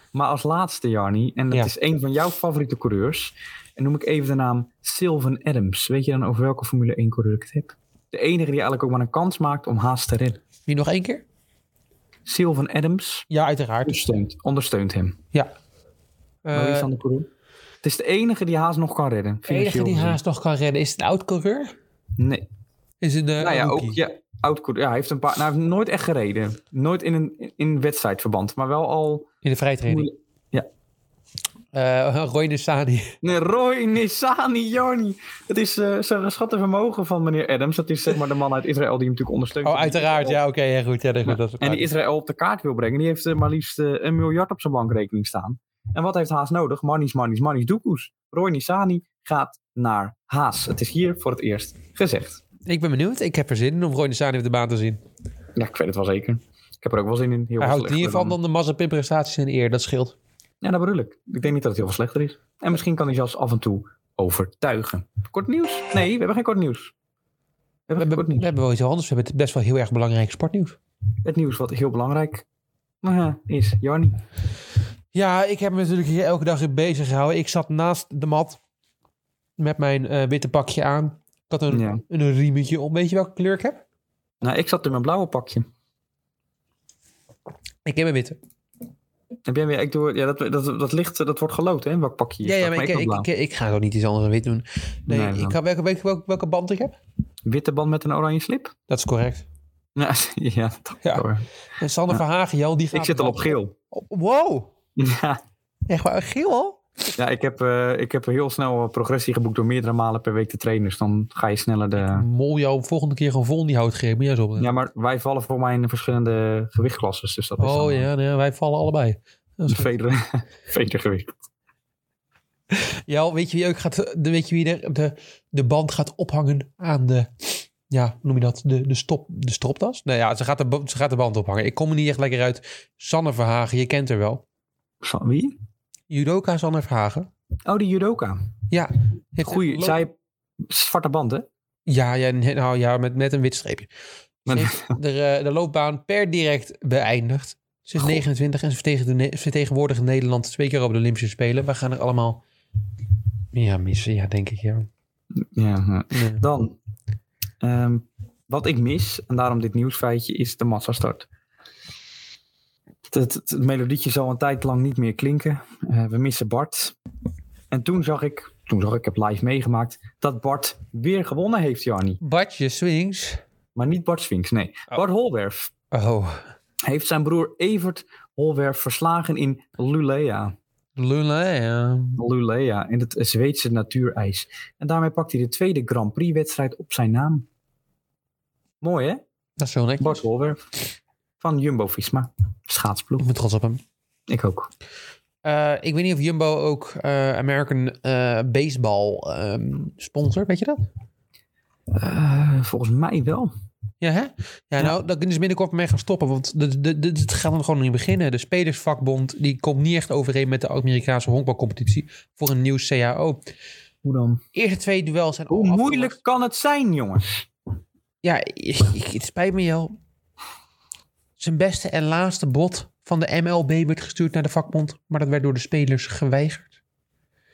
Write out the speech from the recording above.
maar als laatste, Jarni, en dat Ja. is een van jouw favoriete coureurs. En noem ik even de naam Sylvan Adams. Weet je dan over welke Formule 1 coureur ik het heb? De enige die eigenlijk ook maar een kans maakt om haast te redden. Wie nog één keer? Sylvan Adams Ja, uiteraard. ondersteunt, ondersteunt hem. Ja. Maar wie is Eh, dan de coureur? Het is de enige die haast nog kan redden. de enige financieel die Oh, gezien. haast nog kan redden is het een oud-coureur? Nee, Is het een eh, nou ja, rookie? ook ja, oud coureur. Ja, hij heeft een paar. Nou, hij heeft nooit echt gereden. Nooit in een in wedstrijdverband, maar wel al. in de vrijtraining? Ja. Eh Roy Nissani. Nee, Roy Nissani, Jarni. Dat is eh, zijn geschatte vermogen van meneer Adams. Dat is zeg maar de man uit Israël die hem natuurlijk ondersteunt. Oh, uiteraard. Ja, oké. ja, goed. Ja, dat, goed, Ja. dat is En die is... Israël op de kaart wil brengen. Die heeft eh, maar liefst eh, een miljard op zijn bankrekening staan. En wat heeft Haas nodig? Mannies, mannies, mannies, doekoes. Roy Nissani gaat naar Haas. Het is hier voor het eerst gezegd. Ik ben benieuwd. Ik heb er zin in om Roy Nissani op de baan te zien. Ja, ik weet het wel zeker. Ik heb er ook wel zin in. Hij Heel veel houdt in ieder slechter geval dan de Mazepin-prestaties in eer. Dat scheelt. Ja, dat bedoel ik. Ik denk niet dat het heel veel slechter is. En misschien kan hij zelfs af en toe overtuigen. Kort nieuws? Nee, we hebben geen kort nieuws. We We hebben geen hebben, kort we nieuws. hebben wel iets heel anders. We hebben het best wel heel erg belangrijk sportnieuws. Het nieuws wat heel belangrijk eh, is. Jarni. Ja, ik heb me natuurlijk hier elke dag in bezig gehouden. Ik zat naast de mat met mijn eh, witte pakje aan. Ik had een, Ja. een riemetje om. Weet je welke kleur ik heb? Nou, ik zat in mijn blauwe pakje. Ik heb een witte. Heb jij weer, ik doe, ja, dat, dat, dat licht eh, dat wordt geloot, hè? Welk pakje je Ja, ja, staat, maar ik, heb ik, blauw. ik, ik ga toch niet iets anders dan wit doen. Nee, Nee, ik maar- ga, welke, welke, welke, welke band ik heb? Witte band met een oranje slip? Dat is correct. Nou, ja, dat Ja. hoor. En Sander Ja. van Hagen, Jan, die gaat... Oh, Ik zit al op geel. Wow! Ja, Echt waar, geel al? ja ik, heb, eh, ik heb heel snel progressie geboekt door meerdere malen per week te trainen. Dus dan ga je sneller de, Mol jou volgende keer gewoon vol in die houtgreep. Moet jij zo op. Ja, maar wij vallen voor mij in verschillende gewichtklasses. Dus dat is oh dan ja, nee, wij vallen allebei. Dat is een goed. veder, vedergewicht. Ja, weet je wie ook gaat, de, weet je wie de, de, de band gaat ophangen aan de, ja, hoe noem je dat, de, de, stop, de stropdas? Nou ja, ze gaat, de, bo- ze gaat de band ophangen. Ik kom er niet echt lekker uit. Sanne Verhagen, je kent haar wel. Van wie? Judoka Sanne Verhagen. Oh, die judoka. Ja. heeft een Goeie, lo- zij... Zwarte banden. Ja, ja, nee, nou ja, met, met een wit streepje. Ze Met- heeft de, eh, de loopbaan per direct beëindigd. Ze is Goh. 29 en ze vertegen- vertegenwoordigt Nederland twee keer op de Olympische Spelen. We gaan er allemaal ja, missen, ja, denk ik. Ja. Ja. ja. Nee. Dan, ehm, wat ik mis, en daarom dit nieuwsfeitje, is de massastart. Het, het, het melodietje zal een tijd lang niet meer klinken. Eh, we missen Bart. En toen zag ik, toen zag ik, ik heb live meegemaakt, dat Bart weer gewonnen heeft, Jarni. Bartje Swings. Maar niet Bart Swinks, nee. Bart Holwerf. Oh, heeft zijn broer Evert Holwerf verslagen in Lulea. Lula, ja. Lulea, in het Zweedse natuurijs. En daarmee pakt hij de tweede Grand Prix-wedstrijd op zijn naam. Mooi, hè? Dat is zo netjes. Bart Holwerf van Jumbo-Visma. Schaatsploeg. Ik ben trots op hem. Ik ook. Eh, ik weet niet of Jumbo ook eh, American eh, Baseball ehm sponsor, weet je dat? Eh, volgens mij wel. Ja, hè? Ja, nou, daar kunnen ze binnenkort mee gaan stoppen. Want de- de- de- het gaat dan gewoon niet beginnen. De spelersvakbond die komt niet echt overeen met de Amerikaanse honkbalcompetitie voor een nieuw CAO. Hoe dan? Eerste twee duels zijn al Hoe afgelast. moeilijk kan het zijn, jongens? Ja, ik- ik- het spijt me jou. Zijn beste en laatste bod van de MLB werd gestuurd naar de vakbond. Maar dat werd door de spelers geweigerd.